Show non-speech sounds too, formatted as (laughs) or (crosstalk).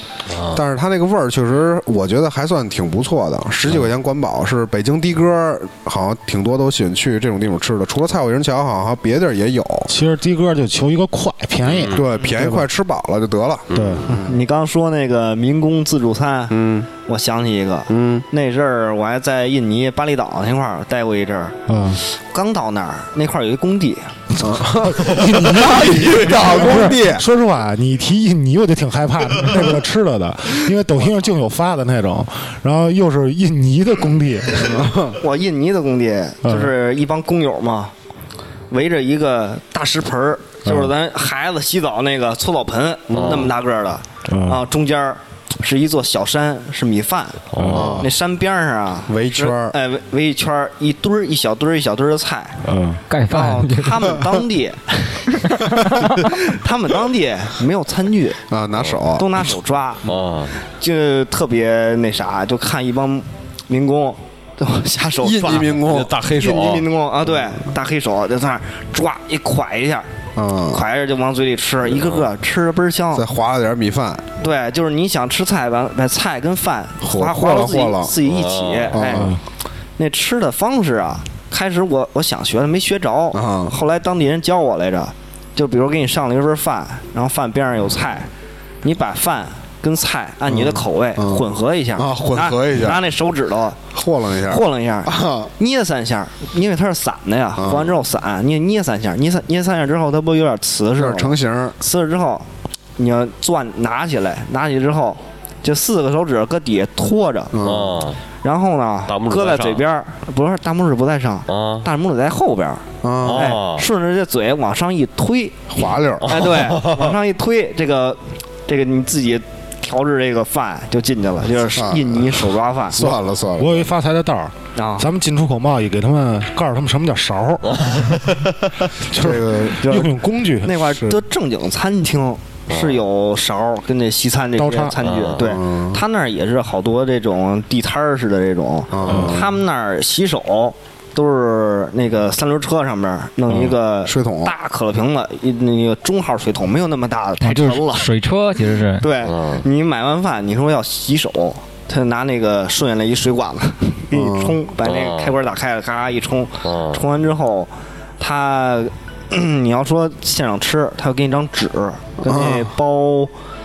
但是它那个味儿确实，我觉得还算挺不错的。十几块钱管饱是北京的哥，好像挺多都喜欢去这种地方吃的。除了蔡水营桥，好像还有别地儿也有。其实的哥就求一个快便宜，对，便宜快吃饱了就得了。对，你刚说那个民工自助餐，嗯我想起一个，嗯那阵儿我还在印尼巴厘岛那块儿待过一阵儿，啊，刚到那儿那块儿有一工地， (laughs) 找工 (laughs) 地不是说实话，你提印尼我就挺害怕的那个吃的的，因为抖音上就有发的那种，然后又是印尼的工地，嗯我印尼的工地就是一帮工友嘛，围着一个大石盆儿，嗯就是咱孩子洗澡那个搓澡盆那么大个儿的，嗯啊，中间儿是一座小山，是米饭，哦那山边儿上啊围一圈儿是哎围围一圈儿，一堆儿一小堆儿一小堆儿的菜，嗯，盖然后饭哦 (laughs) 他们当地，他们当地没有餐具，啊，拿手都拿手抓，哦，就特别那啥，就看一帮民工都下手印抓尼民那工，大黑手印，尼民工啊，对，大黑手就在那儿抓一蒯一下，嗯，蒯着就往嘴里吃，一个个吃的倍儿香再。划了点米饭，对，就是你想吃菜吧，把菜跟饭和划和划了到自己和了啊自己一起，哦哎，那吃的方式啊，开始我我想学的没学着啊，后来当地人教我来着，就比如给你上了一份饭，然后饭边上有菜，你把饭。跟菜按你的口味嗯混合一下啊混合一下拿拿那手指头和了一下，和了一下，啊，捏三下，因为它是散的呀，啊和完之后散，捏捏三下，捏三捏三下之后，它不有点瓷有实点吗？成型儿，瓷实之后，你要攥拿起来，拿起来之后，就四个手指搁底下托着，嗯，哦然后呢大拇指，搁在在上嘴边儿，不是大拇指不在上，啊大拇指在后边儿，啊，哎哦，顺着这嘴往上一推，滑溜儿，哎，对，往上一推，这个这个你自己调制这个饭就进去了，就是啊印尼手抓饭算了算了，我有一发财的道儿，啊，咱们进出口贸易给他们告诉他们什么叫勺儿，就这是个就是用用工具，那块儿是就正经餐厅是有勺儿跟这西餐这刀些叉餐具嗯，对嗯，他那儿也是好多这种地摊儿似的这种，嗯他们那儿洗手都是那个三轮车上面儿弄一个水桶大可乐瓶子，一那个中号水桶，没有那么大的，啊太沉就是了。 (laughs) 水车，其实是对嗯，你买完饭，你说要洗手，他就拿那个顺下来一水管子 (laughs) 给你冲，把那个开关打开了，咔咔一冲，哦冲完之后，他 (clears throat) 你要说现场吃，他要给你张纸，跟那包